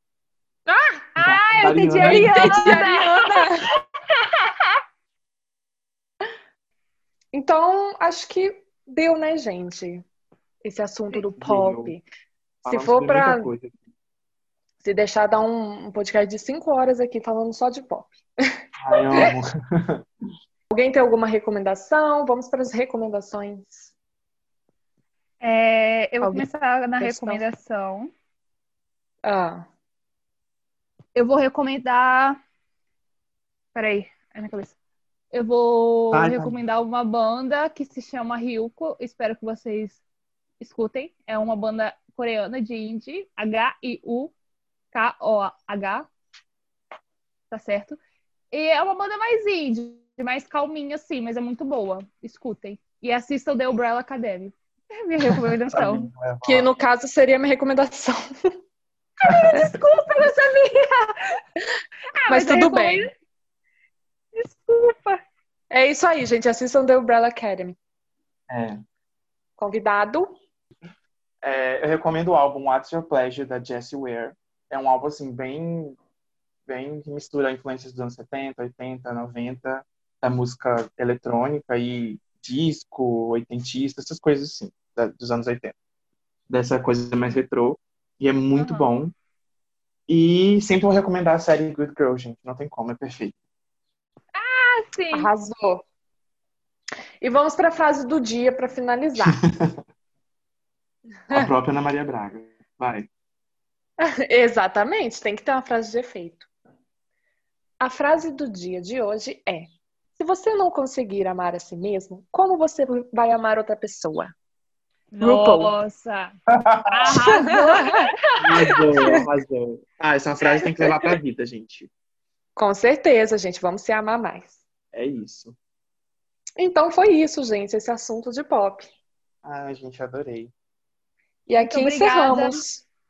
Ah! Ah, eu entendi a Ariana. Entendi, Ariana! Ariana! então, acho que deu, né, gente? Esse assunto do pop. Se Falamos for sobre muita pra coisa. se deixar dar um, um podcast de cinco horas aqui falando só de pop. Ai, eu amo. Alguém tem alguma recomendação? Vamos para as recomendações. É, eu vou Alguém? começar na Questão? recomendação. Ah, Eu vou recomendar. Peraí, é minha cabeça. Eu vou Vai, vai. recomendar uma banda que se chama Ryuko. Espero que vocês escutem. É uma banda coreana de indie, H-I-U-K-O-H. Tá certo? E é uma banda mais indie, mais calminha, assim, mas é muito boa. Escutem. E assistam The Umbrella Academy. É a minha recomendação. Sabia, eu ia que no caso seria minha recomendação. Desculpa, eu não sabia! Ah, mas eu tudo bem. Desculpa. É isso aí, gente. Assistam The Umbrella Academy. falar. É. Convidado. É, eu recomendo o álbum What's Your Pleasure, da Jessie Ware. É um álbum, assim, bem... Bem que mistura influências dos anos 70, 80, 90, da música eletrônica e disco, oitentista, essas coisas assim, da- dos anos 80. Dessa coisa mais retrô. E é muito Aham. bom. E sempre vou recomendar a série Good Girl, gente. Não tem como, é perfeito. Assim, Arrasou. E vamos para a frase do dia para finalizar. A própria Ana Maria Braga. Vai. Exatamente, tem que ter uma frase de efeito. A frase do dia de hoje é: Se você não conseguir amar a si mesmo, como você vai amar outra pessoa? RuPaul. nossa. Arrasou. Arrasou, arrasou. Ah, essa frase tem que levar pra vida, gente. Com certeza, gente, vamos se amar mais. É isso. Então foi isso, gente, esse assunto de pop. Ai, Ah, gente, adorei. E aqui Muito obrigada. encerramos.